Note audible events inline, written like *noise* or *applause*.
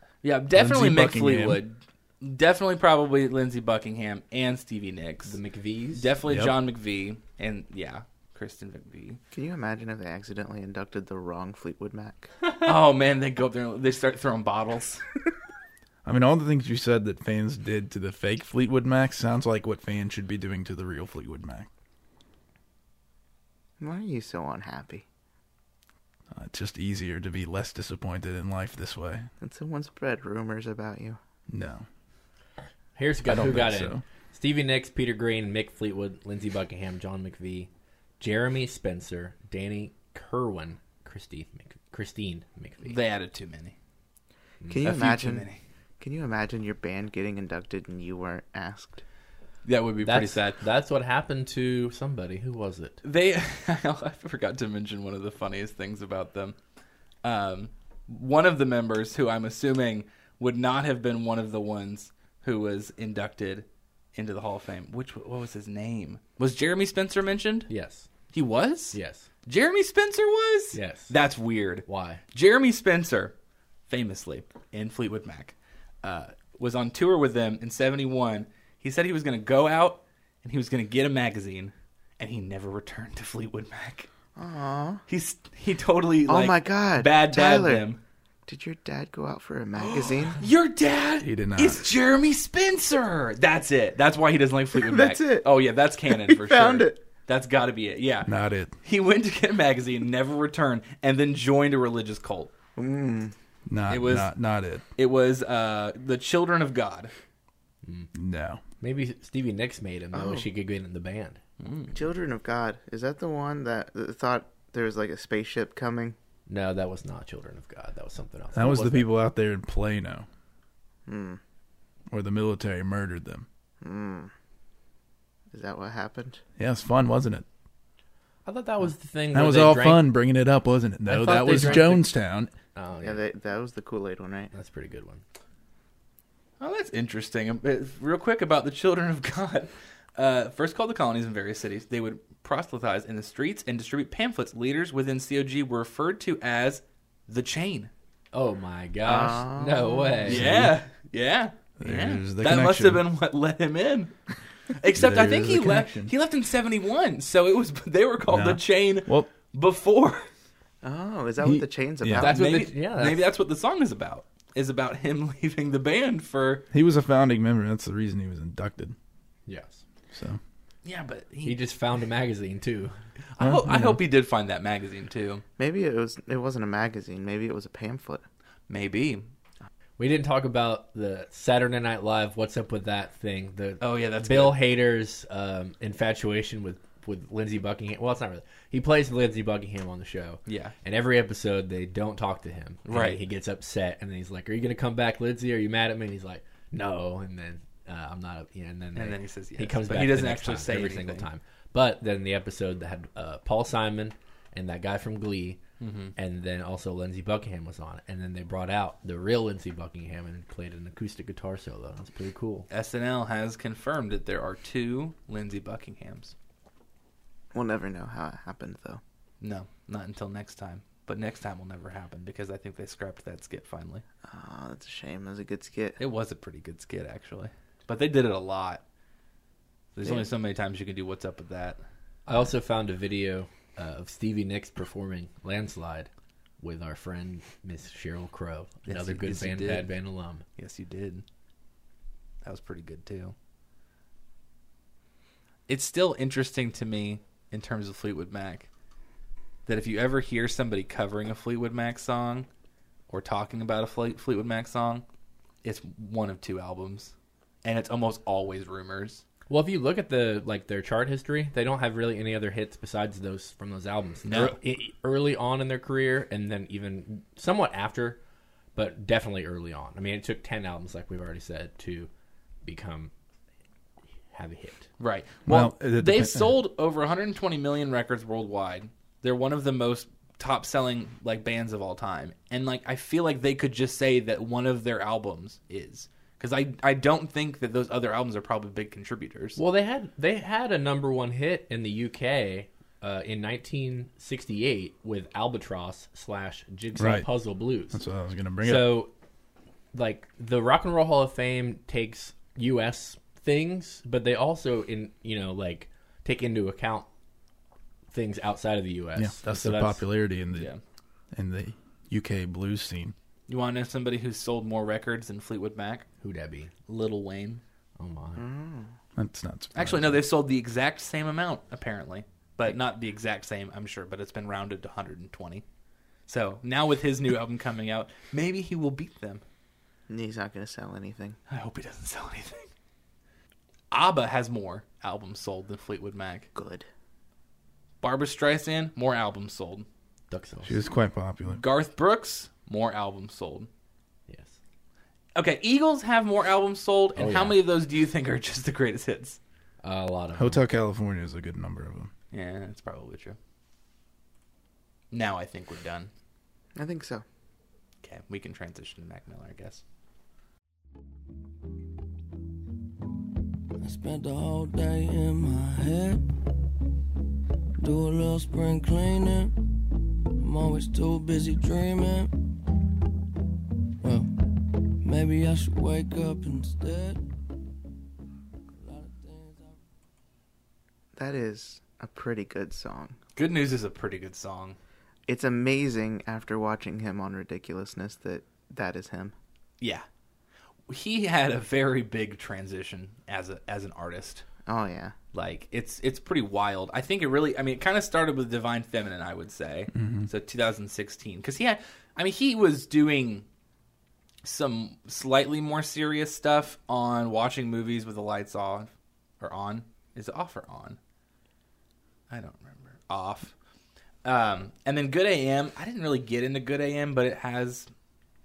yeah, definitely Lindsey Mick Buckingham. Fleetwood. Definitely probably Lindsey Buckingham and Stevie Nicks. The McVees. Definitely Yep. John McVie and yeah, Kristen McVie. Can you imagine if they accidentally inducted the wrong Fleetwood *laughs* Mac? oh man, they go up there and they start throwing bottles. I mean, all the things you said that fans did to the fake Fleetwood Mac sounds like what fans should be doing to the real Fleetwood Mac. Why are you so unhappy? Uh, it's just easier to be less disappointed in life this way. Did someone spread rumors about you? No. Here's got, don't who got think so. in: Stevie Nicks, Peter Green, Mick Fleetwood, Lindsey Buckingham, John McVie, Jeremy Spencer, Danny Kerwin, Christine Mc, Christine McVie. they added too many. Can you A few too imagine? many. Can you imagine your band getting inducted and you weren't asked? That would be pretty That's sad. that's what happened to somebody. Who was it? They, *laughs* I forgot to mention one of the funniest things about them. Um, one of the members, who I'm assuming would not have been one of the ones who was inducted into the Hall of Fame. Which what was his name? Was Jeremy Spencer mentioned? Yes. He was. Yes. Jeremy Spencer was. Yes. That's weird. Why? Jeremy Spencer, famously in Fleetwood Mac, uh, was on tour with them in '71. He said he was going to go out and he was going to get a magazine, and he never returned to Fleetwood Mac. Aww. He's he totally. Oh like, my God, Bad dad Tyler. them. Did your dad go out for a *gasps* magazine? Your dad He did not. is Jeremy Spencer. That's it. That's why he doesn't *laughs* like Fleetwood Mac. That's it. Oh yeah, that's *laughs* canon He for found sure. it. That's got to be it. Yeah. Not it. He went to get a magazine, never returned, and then joined a religious cult. Not, It was- not, not it. It was uh, the Children of God. No. Maybe Stevie Nicks made him. Oh. That way she could get in the band. Children of God. Is that the one that that thought there was like a spaceship coming? No, that was not Children of God. That was Hmm. something else. That was the wasn't- people out there in Plano. Where the military murdered them. Is that what happened? Yeah, it's fun, wasn't it? I thought that was the thing. That where was they all drank- fun bringing it up, wasn't it? No, thought that they was drank the- Jonestown. Oh, yeah, Yeah, that, that was the Kool Aid one, right? that's a pretty good one. Oh, that's interesting. Um, uh, Real quick about the Children of God. *laughs* Uh, first called the colonies in various cities, they would proselytize in the streets and distribute pamphlets. Leaders within COG were referred to as the chain. Oh my gosh! no Oh. way. Yeah, yeah, yeah. There's the that must connection. have been what let him in. Except I think There's the he left. connection. He left in seventy one, so it was *laughs* they were called Nah. the chain Well, before. Oh, is that He- what the chain's about? yeah. That's what maybe, the- yeah, maybe that's- that's what the song is about. Is about him *laughs* leaving the band for he was a founding member. That's the reason he was inducted. Yes. So yeah, but he, He just found a magazine too. I, hope, I hope he did find that magazine too. Maybe it was. It wasn't a magazine. Maybe it was a pamphlet. Maybe. We didn't talk about the Saturday Night Live. What's up with that thing? The Oh, yeah, that's Bill Hader's um, infatuation with with Lindsey Buckingham. Well, it's not really. He plays Lindsey Buckingham on the show. Yeah. And every episode, they don't talk to him. And Right. He gets upset, and then he's like, "Are you going to come back, Lindsey? Are you mad at me?" And he's like, "No." And then uh, I'm not. You know, and then they- then he says He yes, comes but back. he the doesn't next actually time, say every anything. single time. But then the episode that had uh, Paul Simon and that guy from Glee, Mm-hmm. and then also Lindsey Buckingham was on it. And then they brought out the real Lindsey Buckingham and played an acoustic guitar solo. That's pretty cool. SNL has confirmed that there are two Lindsay Buckinghams. We'll never know how it happened, though. No, not until next time. But next time will never happen because I think they scrapped that skit finally. Oh, that's a shame. It was a good skit. It was a pretty good skit actually, but they did it a lot. There's only so many times you can do what's up with that. I also found a video uh, of Stevie Nicks performing "Landslide" with our friend Miss Cheryl Crow, Yes, another you- good yes, you band, did. bad band alum. Yes, you did. That was pretty good too. It's still interesting to me in terms of Fleetwood Mac that if you ever hear somebody covering a Fleetwood Mac song or talking about a Fle- Fleetwood Mac song, it's one of two albums, and it's almost always rumors. Well, if you look at the like their chart history, they don't have really any other hits besides those from those albums. No. Ear- e- early on in their career, and then even somewhat after, but definitely early on. I mean, it took ten albums, like we've already said, to become have a hit. Right. Well, Well, it they've depen- sold over 120 million records worldwide. They're one of the most top-selling like bands of all time. And like I feel like they could just say that one of their albums is cuz I I don't think that those other albums are probably big contributors. Well, they had they had a number one hit in the UK uh, in 1968 with Albatross slash Jigsaw Right. Puzzle Blues. that's what I was going to bring up. So, like the Rock and Roll Hall of Fame takes U.S. things, but they also in you know like take into account things outside of the U.S. Yeah, that's So the popularity in the yeah. in the UK blues scene. You want to know somebody who sold more records than Fleetwood Mac? Who that be? Lil Wayne. Oh my! Mm-hmm. That's not surprising. Actually no, they've sold the exact same amount apparently. But not the exact same, I'm sure, but it's been rounded to 120. So, now with his new album coming out, maybe he will beat them. And He's not going to sell anything. I hope he doesn't sell anything. *laughs* ABBA has more albums sold than Fleetwood Mac. Good. Barbara Streisand, more albums sold. Duck sauce. she was quite popular. Garth Brooks, more albums sold. Yes. Okay, Eagles have more albums sold, and Oh, how yeah. many of those do you think are just the greatest hits? a lot of Hotel California is a good number of them. Yeah, that's probably true. Now I think we're done. I think so. Okay, we can transition to Mac Miller, I guess. I spent the whole day in my head. Do a little spring cleaning. I'm always too busy dreaming. Well, maybe I should wake up instead. A lot of things I That is a pretty good song. Good News is a pretty good song. It's amazing after watching him on Ridiculousness that that is him. Yeah. He had a very big transition as a as an artist. Oh yeah. like it's it's pretty wild i think it really i mean it kind of started with divine feminine i would say so 2016 because he had I mean, he was doing some slightly more serious stuff on watching movies with the lights off or on. Is it off or on? I don't remember. Off. Um, and then Good AM. I didn't really get into Good AM, but it has